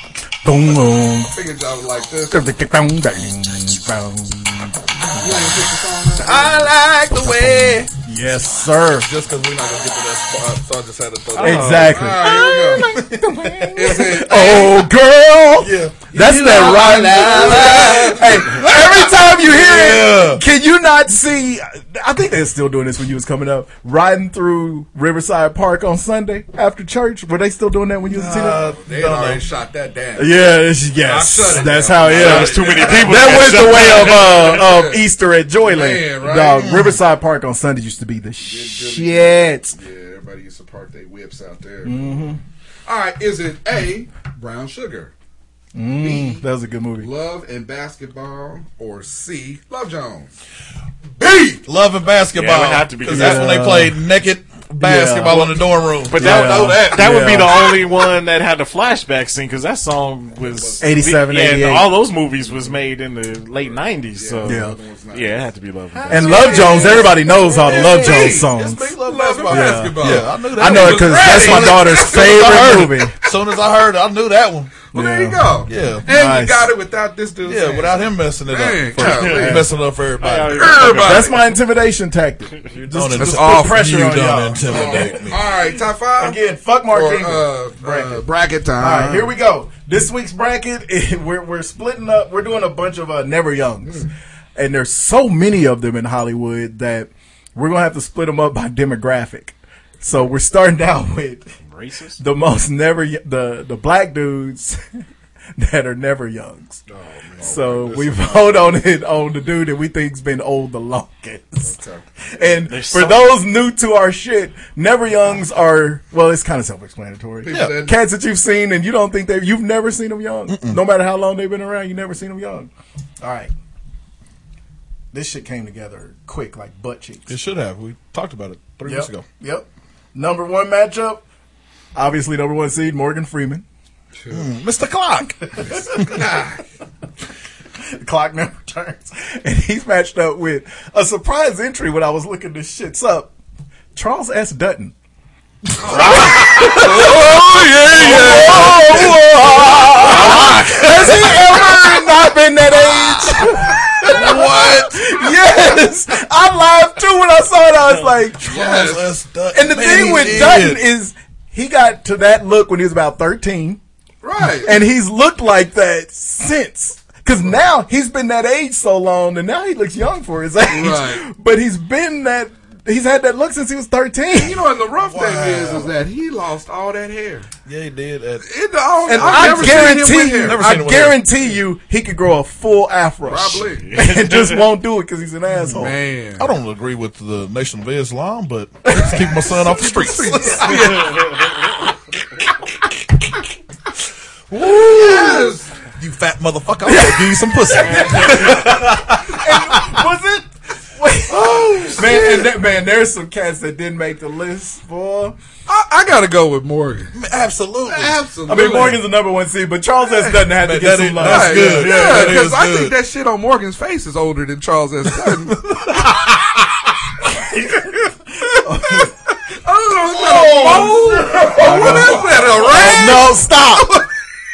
Boom, boom. I figured y'all would like this. Ding, ding, ding, ding, ding. I like the way. Yes, sir. Just because we're not gonna get to that spot, so I just had to throw. that. Exactly. All right, here we go. Is it Oh, girl. Yeah. That's that right. Hey, every time you hear it, Yeah. Can you not see? I think they're still doing this when you was coming up, riding through Riverside Park on Sunday after church. Were they still doing that when you was a Uh, teenager? They had already shot that down. Yeah, it's- yes, I shut it that's down. how. Yeah, I shut it too many down. people That got was shut the way of down. uh, of Easter at Joyland. Man, right? Dog, Riverside Park on Sunday used to be the shit. Yeah, everybody used to park their whips out there. Mhm. All right, is it A, brown sugar, Mm, that was a good movie. love and basketball, or C, Love Jones? B. Love and basketball. Yeah, it would have to be because that. that's when they Yeah. played naked basketball Yeah. in the dorm room. But that, oh, Y'all know that, would be the only one that had the flashback scene because that song was 87, yeah, and 88. all those movies was made in the late '90s. So Yeah. yeah, it had to be Love. And Love Jones, everybody knows all the Love Jones songs. Love basketball. Yeah. basketball. Yeah. I knew that. I know it 'cause that's my daughter's favorite movie. As soon as I heard it, I knew that one. Well, there you go. Yeah, and you got it without this dude. Yeah, without him messing it Dang, up, for, golly. messing it up for everybody. That's my intimidation tactic. Just, Donna, just it's put all pressure you on done y'all. intimidate All right, top five again. Fuck Mark or, Ingram. uh, bracket. Uh, bracket time. All right, here we go. This week's bracket, we're, we're splitting up. We're doing a bunch of uh, Never Youngs. And there's so many of them in Hollywood that we're going to have to split them up by demographic. So we're starting out with Racist. the most never, the, the black dudes that are never youngs. so we vote on it on the dude that we think's been old the longest. And There's for so- those new to our shit, Never Youngs are well, it's kind of self-explanatory. People that- Cats that you've seen and you don't think they you've never seen them young. No matter how long they've been around, you never seen them young. All right. This shit came together quick like butt cheeks. It should have. We talked about it three minutes yep. ago. Yep. Number 1 matchup, obviously number 1 seed Morgan Freeman. Mm, Mr. Clock. The clock never turns. And he's matched up with a surprise entry when I was looking this shits up. Charles S. Dutton. Has he ever not been that age? what? yes. I laughed too when I saw it. I was like, Charles S. Dutton. and the Man, thing he with did. Dutton is he got to that look when he was about 13. Right. And he's looked like that since. Because now he's been that age so long, and now he looks young for his age. Right. But he's been that, he's had that look since he was 13. You know, and the rough thing is, is that he lost all that hair. yeah, he did. At, It, I, And I've I never guarantee seen him guarantee with hair. you, Never seen I him with hair. guarantee you, he could grow a full afro. Probably. and just won't do it because he's an asshole. Man. I don't agree with the Nation of Islam, but let's keep my son off the streets. Yes. you fat motherfucker! I'm gonna give you some pussy. Was it? Oh, Wait. man, and that, man, there's some cats that didn't make the list, boy. I, I gotta go with Morgan. Absolutely. I Absolutely. mean, Morgan's the number one seed, but Charles S. Dutton had to Man, that get some is- love. that's Right. good. Yeah, Yeah, that because is I good. think that shit on Morgan's face is older than Charles S. Dutton. I don't know. Is that a mole? Or What is that? Oh, No, stop!